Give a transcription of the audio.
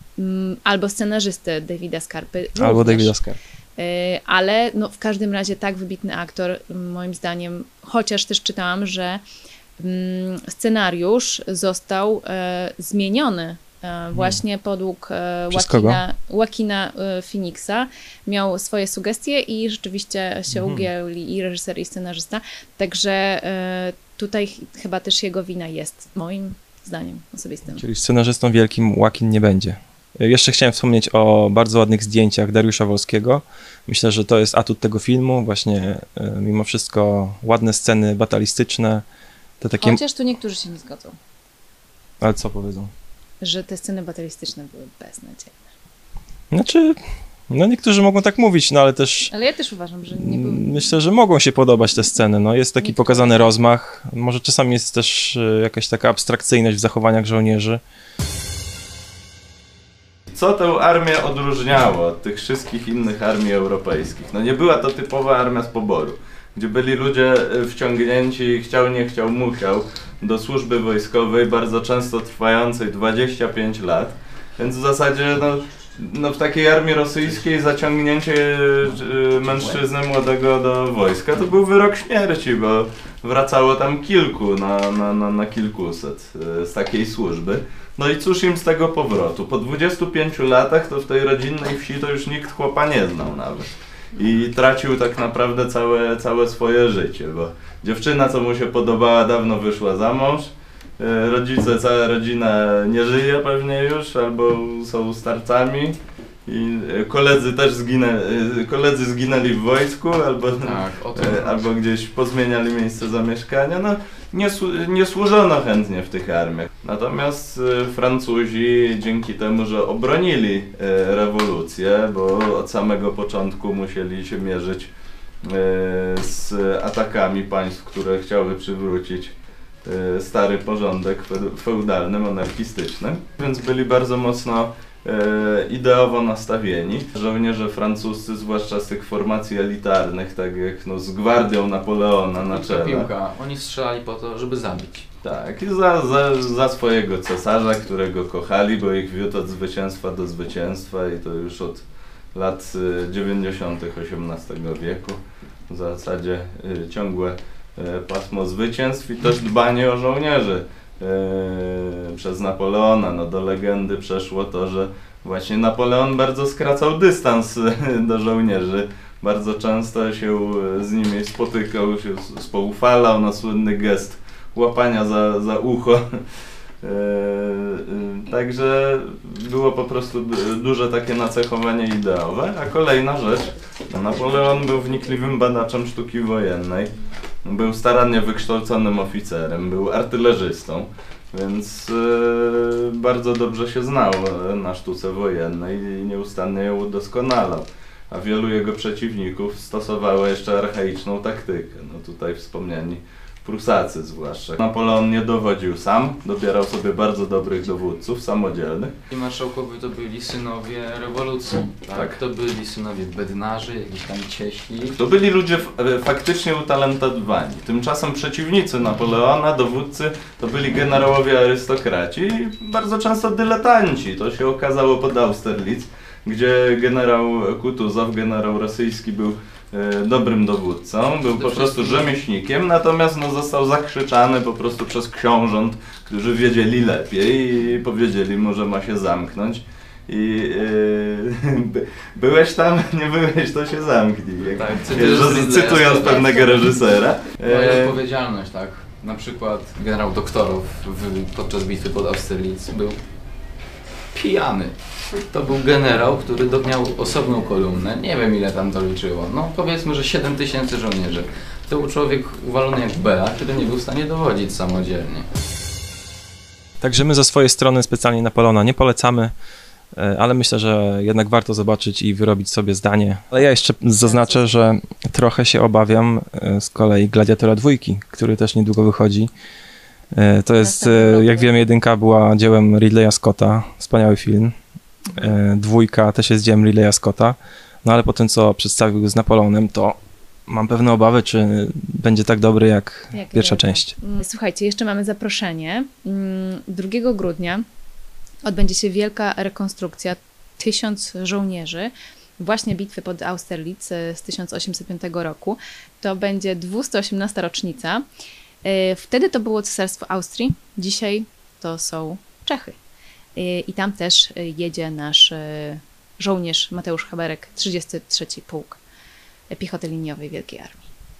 Mm, Albo scenarzysty Davida Skarpy. Albo. Davida Scar. Y, Ale no, w każdym razie tak wybitny aktor, moim zdaniem, chociaż też czytałam, że mm, scenariusz został e, zmieniony e, właśnie podług e, Przez Joaquina, Joaquina e, Phoenixa. Miał swoje sugestie i rzeczywiście się Mhm. ugięli i reżyser, i scenarzysta. Także e, tutaj ch- chyba też jego wina jest, moim zdaniem osobistym. Czyli scenarzystą wielkim Łakin nie będzie. Jeszcze chciałem wspomnieć o bardzo ładnych zdjęciach Dariusza Wolskiego. Myślę, że to jest atut tego filmu. Właśnie mimo wszystko ładne sceny batalistyczne. Te takie... Chociaż tu niektórzy się nie zgodzą, Ale co powiedzą? Że te sceny batalistyczne były beznadziejne. Znaczy, no niektórzy mogą tak mówić, no ale też Ale ja też uważam, że nie były. myślę, że mogą się podobać te sceny. No jest taki Niektóre. pokazany rozmach. Może czasami jest też y, jakaś taka abstrakcyjność w zachowaniach żołnierzy. Co tę armię odróżniało od tych wszystkich innych armii europejskich? No nie była to typowa armia z poboru, gdzie byli ludzie e, wciągnięci, chciał nie chciał, musiał, do służby wojskowej, bardzo często trwającej 25 lat. Więc w zasadzie no, no w takiej armii rosyjskiej zaciągnięcie e, mężczyzny młodego do wojska to był wyrok śmierci, bo wracało tam kilku na, na, na, na kilkuset z takiej służby. No i cóż im z tego powrotu? Po 25 latach to w tej rodzinnej wsi to już nikt chłopa nie znał nawet. I tracił tak naprawdę całe, całe swoje życie, bo dziewczyna, co mu się podobała, dawno wyszła za mąż. E, Rodzice, cała rodzina nie żyje pewnie już, albo są starcami. I e, koledzy też zginę, e, koledzy zginęli w wojsku, albo, Tak, e, albo gdzieś pozmieniali miejsce zamieszkania. No, nie, nie służono chętnie w tych armiach. Natomiast Francuzi dzięki temu, że obronili rewolucję, bo od samego początku musieli się mierzyć z atakami państw, które chciały przywrócić stary porządek fe- feudalny, monarchistyczny, więc byli bardzo mocno ideowo nastawieni. Żołnierze francuscy, zwłaszcza z tych formacji elitarnych, tak jak no, z gwardią Napoleona na czele. piłka. Oni strzelali po to, żeby zabić. Tak, i za, za, za swojego cesarza, którego kochali, bo ich wiódł od zwycięstwa do zwycięstwa i to już od lat y, 90. XVIII wieku. W zasadzie y, ciągłe y, pasmo zwycięstw i też dbanie o żołnierzy y, przez Napoleona. No, do legendy przeszło to, że właśnie Napoleon bardzo skracał dystans y, do żołnierzy. Bardzo często się y, z nimi spotykał, się spoufalał na słynny gest łapania za, za ucho. Także było po prostu du- duże takie nacechowanie ideowe. A kolejna rzecz, Napoleon był wnikliwym badaczem sztuki wojennej. Był starannie wykształconym oficerem, był artylerzystą, więc e, bardzo dobrze się znał e, na sztuce wojennej i nieustannie ją udoskonalał. A wielu jego przeciwników stosowało jeszcze archaiczną taktykę. No tutaj wspomniani Prusacy zwłaszcza. Napoleon nie dowodził sam, dobierał sobie bardzo dobrych dowódców samodzielnych. I marszałkowie to byli synowie rewolucji. Tak? Tak. To byli synowie bednarzy, jakiś tam cieśli. To byli ludzie e, faktycznie utalentowani. Tymczasem przeciwnicy Napoleona, dowódcy, to byli generałowie arystokraci i bardzo często dyletanci. To się okazało pod Austerlitz, gdzie generał Kutuzow, generał rosyjski był dobrym dowódcą, był po prostu rzemieślnikiem, natomiast no, został zakrzyczany po prostu przez książąt, którzy wiedzieli lepiej i powiedzieli mu, że ma się zamknąć. I e, by, byłeś tam, nie byłeś, to się zamknij. Jak, Tak, cytując cytując Scotta. pewnego reżysera. Moja E, odpowiedzialność, tak. Na przykład generał Doktorow w, podczas bitwy pod Austerlitz był pijany. To był generał, który miał osobną kolumnę. Nie wiem ile tam to liczyło. No powiedzmy, że 7 tysięcy żołnierzy. To był człowiek uwalony jak bela, który nie był w stanie dowodzić samodzielnie. Także my ze swojej strony specjalnie Napoleona nie polecamy, e, ale myślę, że jednak warto zobaczyć i wyrobić sobie zdanie. Ale ja jeszcze zaznaczę, że trochę się obawiam e, z kolei Gladiatora dwójki, który też niedługo wychodzi. E, To jest, e, jak wiem, jedynka była dziełem Ridleya Scotta, wspaniały film. E, Dwójka też jest dziełem Ridleya Scotta, no ale po tym, co przedstawił z Napoleonem, to mam pewne obawy, czy będzie tak dobry jak, Jak pierwsza wielka. część. Mm, Słuchajcie, jeszcze mamy zaproszenie. Mm, 2 grudnia odbędzie się wielka rekonstrukcja tysiąc żołnierzy właśnie bitwy pod Austerlitz z 1805 roku. To będzie 218 rocznica. E, Wtedy to było Cesarstwo Austrii, dzisiaj to są Czechy. E, I tam też e, jedzie nasz żołnierz Mateusz Haberek, 33 Pułk Piechoty Liniowej Wielkiej Armii.